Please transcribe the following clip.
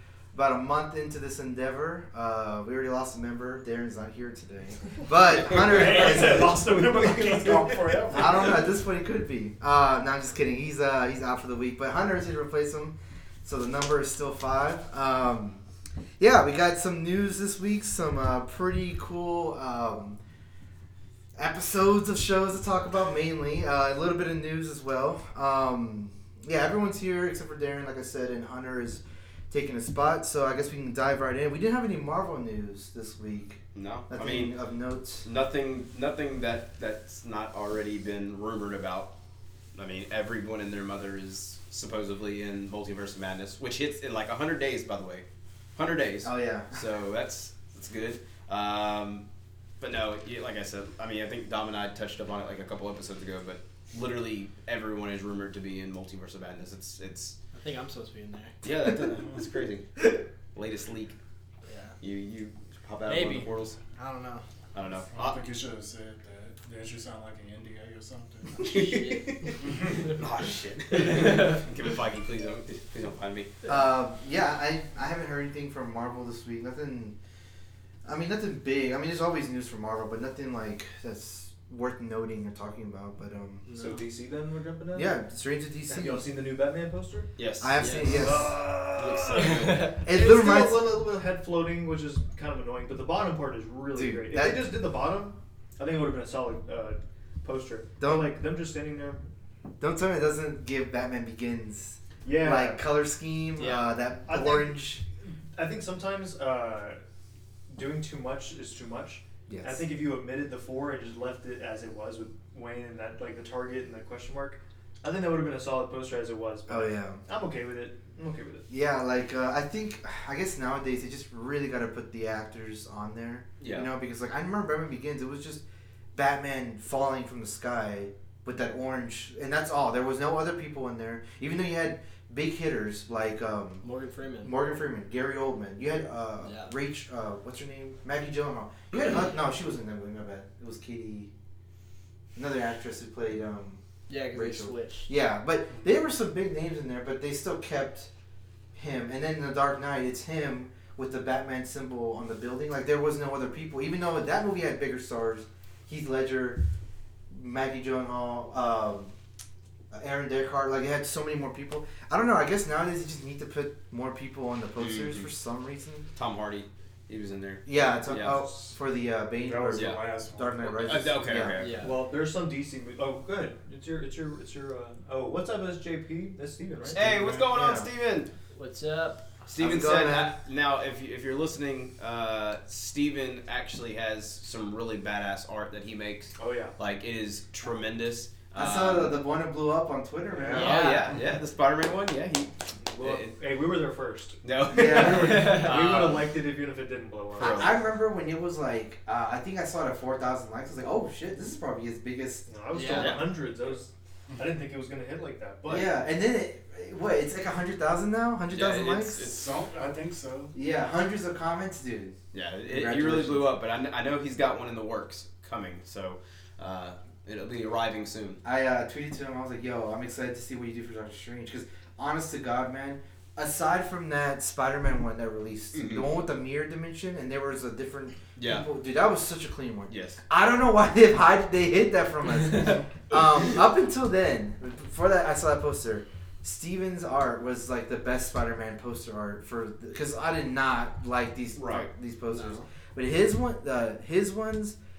About a month into this endeavor, uh, we already lost a member. Darren's not here today, but Hunter Hey, I said is. lost a member. He's gone forever. I don't know. At this point, it could be. Uh, no, I'm just kidding. He's uh, he's out for the week, but Hunter is here to replace him, so the number is still five. Um, yeah, we got some news this week. Some uh, pretty cool um, episodes of shows to talk about, mainly uh, a little bit of news as well. Um, yeah, everyone's here except for Darren, like I said, and Hunter is taking a spot. So I guess we can dive right in. We didn't have any Marvel news this week. No, I Nothing mean of note. nothing. Nothing that that's not already been rumored about. I mean, everyone and their mother is supposedly in Multiverse of Madness, which hits in like hundred days, by the way, hundred days. Oh yeah. So that's that's good. Um, but no, yeah, like I said, I mean, I think Dom and I touched up on it like a couple episodes ago, but literally everyone is rumored to be in Multiverse of Madness. It's it's I think I'm supposed to be in there. yeah, that, that's crazy. Latest leak. Yeah. You you hop out of one of Maybe. the portals. I don't know. I don't know. I don't think you should have said that. That should sound like an NDA or something. oh shit! Give it Feige, please don't, please don't find me. Uh, yeah, I, I haven't heard anything from Marvel this week. Nothing. I mean, nothing big. I mean, there's always news from Marvel, but nothing like that's worth noting or talking about. But um, So DC then we're jumping in. yeah, Strange to Have y'all DC. seen the new Batman poster? Yes, I have seen yes. Looks so good. It It's still still reminds- a little, little bit of head floating, which is kind of annoying, but the bottom part is really Dude, great. that- if they just did the bottom, I think it would have been a solid uh, poster. But, Don't- like them just standing there. Don't tell me it doesn't give Batman Begins Yeah, like color scheme. Yeah. Uh, that I think- orange. I think sometimes uh, doing too much is too much. Yes. I think if you omitted the four and just left it as it was with Wayne and that like the target and the question mark, I think that would have been a solid poster as it was. But Oh yeah. I'm okay with it. I'm okay with it. Yeah, like uh, I think I guess nowadays they just really got to put the actors on there. Yeah. You know, because like I remember Batman Begins, it was just Batman falling from the sky with that orange, and that's all. There was no other people in there. Even though you had big hitters like um, Morgan Freeman. Morgan Freeman, Gary Oldman, you had uh, Yeah. Rach, uh, what's her name, Maggie Gyllenhaal. You had uh, no, she wasn't in that movie. My bad. It was Katie, another actress who played um, Yeah, 'cause Rachel. they switched. yeah, but there were some big names in there, but they still kept him. And then in the Dark Knight, it's him with the Batman symbol on the building. Like there was no other people, even though that movie had bigger stars. Heath Ledger, Maggie Gyllenhaal, um, Aaron Eckhart. Like it had so many more people. I don't know. I guess nowadays you just need to put more people on the posters Mhm. for some reason. Tom Hardy, he was in there. Yeah, it's on Yeah. oh, for the uh, Bane That or was Yeah. the last one. Dark Knight Rises. Uh, okay, yeah. okay. Yeah. Well, there's some DC. mo- Oh, good. It's your, it's your, it's your. Uh, oh, what's up, SJP? That's Steven, right? Hey, what's going on, Yeah. Steven? What's up? Steven How's it going, said. man? I- now, if you, if you're listening, uh, Steven actually has some really badass art that he makes. Oh yeah. Like it is tremendous. I saw Um, the, the one that blew up on Twitter, man. Oh Yeah. yeah, yeah, the Spider-Man one. Yeah, he. Well, it- hey, we were there first. no. Yeah, we were- we would have Um, liked it if, even if it didn't blow For- up. I, I remember when it was like, uh, I think I saw it at 4,000 likes. I was like, oh shit, this is probably his biggest. No, I was Yeah. still in the Yeah. hundreds. I was. I didn't think it was gonna hit like that, but yeah, and then it, what, it's like 100,000 now? 100,000 Yeah, likes? it's- it's- So, I think so. yeah, hundreds of comments, dude. Yeah, it, he really Congratulations. blew up, but I, kn- I know he's got one in the works coming, so uh, it'll be arriving soon. I uh, tweeted to him, I was like, yo, I'm excited to see what you do for Doctor Strange. Because, honest to God, man, aside from that Spider Man one that released, the Mhm. one with the mirror dimension, and there was a different. Yeah. People, dude, that was such a clean one. Yes. I don't know why they hide, they hid that from us. um, up until then, before that, I saw that poster. Steven's art was like the best Spider-Man poster art for because I did not like these Right. these posters, but his one, uh, his ones,